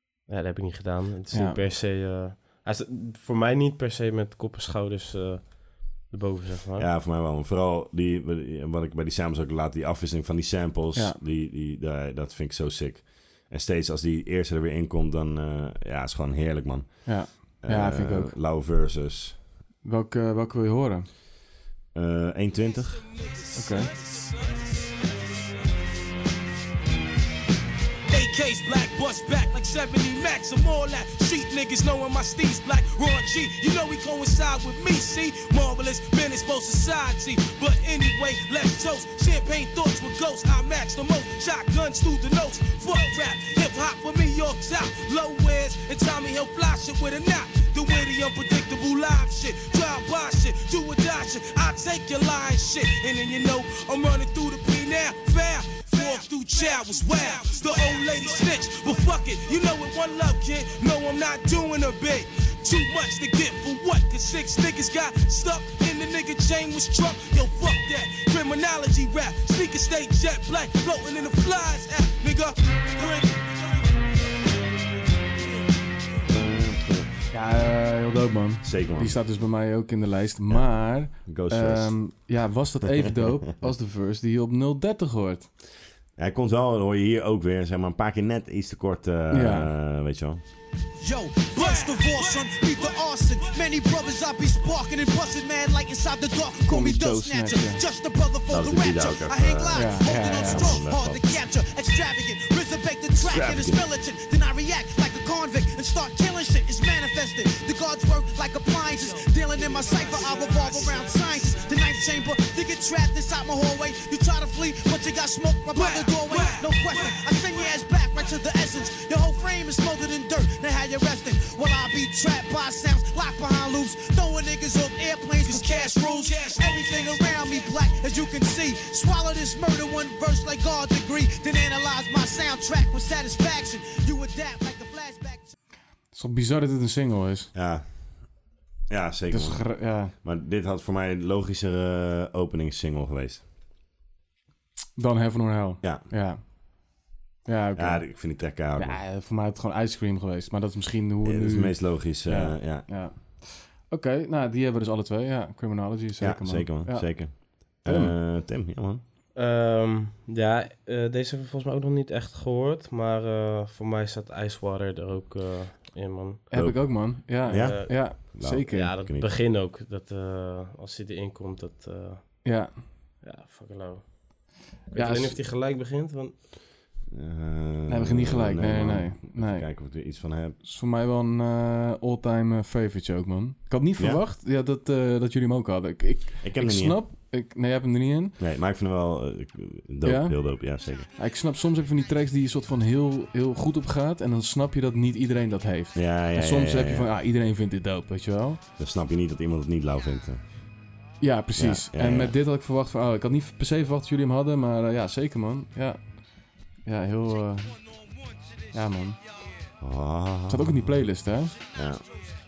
ja, dat heb ik niet gedaan. Het is Ja. niet per se... eh, hij is voor mij niet per se met kop en schouders eh, erboven, zeg maar. Ja, voor mij wel. Maar vooral die, wat ik bij die samples ook laat, die afwisseling van die samples, Ja. die, die, daar- dat vind ik zo sick. En steeds als die eerste er weer in komt, dan eh ja, is gewoon heerlijk, man. Ja. Ja, Eh, vind ik ook. Lauwe versus Welke, welke wil je horen? eh 120. Oké. AK's black, bust back like 70 max. I'm all that. Street niggas knowing my steez black. Raw G, you know he coincide with me, see? Marvelous, men is both society. But anyway, let's toast. Champagne thoughts with ghosts. I max the most. Shotguns through the notes. Fuck rap, hip hop for me, York top. Low wears and Tommy Hill fly shit with a knot. The way the unpredictable live shit. Drive by shit, do a die shit. I take your lying shit. And then you know, I'm running through the P now. Fair. Walk through child was wild. The old lady snitch, but fuck it. You know it, one love, kid. No, I'm not doing a bit. Too much to get for what? Cause six niggas got stuck in the nigga chain was truck. Yo, fuck that. Criminology rap. Sneaker stay jet black. Floating in the flies app, nigga. Ja, eh, heel dope, man. Zeker, man. Die staat dus bij mij ook in de lijst. Maar, Goes first. ehm, ja, was dat even dope als de verse die je op 030 hoort? Hij komt wel, hoor je hier ook weer, zeg maar, een paar keer net iets te kort, eh, Ja. eh, weet je wel. Yo, bust the war, son, beat the arson. Many brothers I be sparking and busting, man, like inside the dark. Call me Dust Snatcher, just a brother for Dat is the de beat rapture. ook even, I hang eh, live, ja, holding ja, on ja, strong, man, hard to capture. Extravagant, resurrect the track and it's militant. Then I react like a convict and start killing shit. It's manifested. The guards work like appliances. Dealing in my cipher, I revolve around sciences. The ninth chamber, they get trapped inside my hallway. You try to flee, but you got smoked right by the doorway. No question, I send your ass back right to the essence. Your whole frame is smothered in dirt. Now how you resting? Well, I be trapped by sounds locked behind loops. Throwing niggas off airplanes with cash rules. Everything around me black, as you can see. Swallow this murder one verse like God degree. Then analyze my soundtrack with satisfaction. You adapt like the flashback. Het is toch bizar dat het een single is? Ja, ja zeker. Dat is man. gra- ja. Maar dit had voor mij een logischere eh, openingssingle geweest. Dan Heaven or Hell. Ja. Ja, ja oké. Ja, ik vind die track koud. man. Ja, voor mij is het gewoon Ice Cream geweest. Maar dat is misschien hoe we Ja, dat nu... is het meest logisch. eh, Ja. ja. ja. Ja. Oké, nou, die hebben we dus alle twee. Ja, Criminology, zeker man. zeker man. Ja. Zeker. Tim. Eh, Tim, ja man. Ehm, ja, eh, deze hebben we volgens mij ook nog niet echt gehoord. Maar eh, voor mij staat Icewater er ook eh, in, man. Heb Dope. ik ook, man. Ja, ja, Ja? Eh, Nou, zeker. Ja. ja, dat ik niet. begin ook. Dat, eh, als hij erin komt, dat... eh, Ja. ja, fucking low. Ik Ja, weet alleen als- of hij gelijk begint, want... Eh, Nee, we gaan niet gelijk. Nee, nee, man. nee. Even Nee. kijken of ik er iets van heb. is voor mij wel een eh, all-time eh, favorite ook, man. Ik had niet Ja? verwacht ja, dat, eh, dat jullie hem ook hadden. Ik, ik, Ik heb ik hem niet. snap... Ik, nee, je hebt hem er niet in. Nee, maar ik vind hem wel eh, ik- dope. Ja? Heel dope, ja zeker. Ja, ik snap soms heb je van die tracks die je soort van heel, heel goed op gaat. En dan snap je dat niet iedereen dat heeft. Ja, ja, en ja, soms ja, heb je ja. van, ah, iedereen vindt dit dope, weet je wel. Dan snap je niet dat iemand het niet lauw vindt. eh. Ja, precies. Ja, ja, En ja. met dit had ik verwacht van, oh, ik had niet per se verwacht dat jullie hem hadden, maar eh, ja, zeker man. Ja, ja heel. eh, ja, man. Het Ah. staat ook in die playlist, hè? Ja.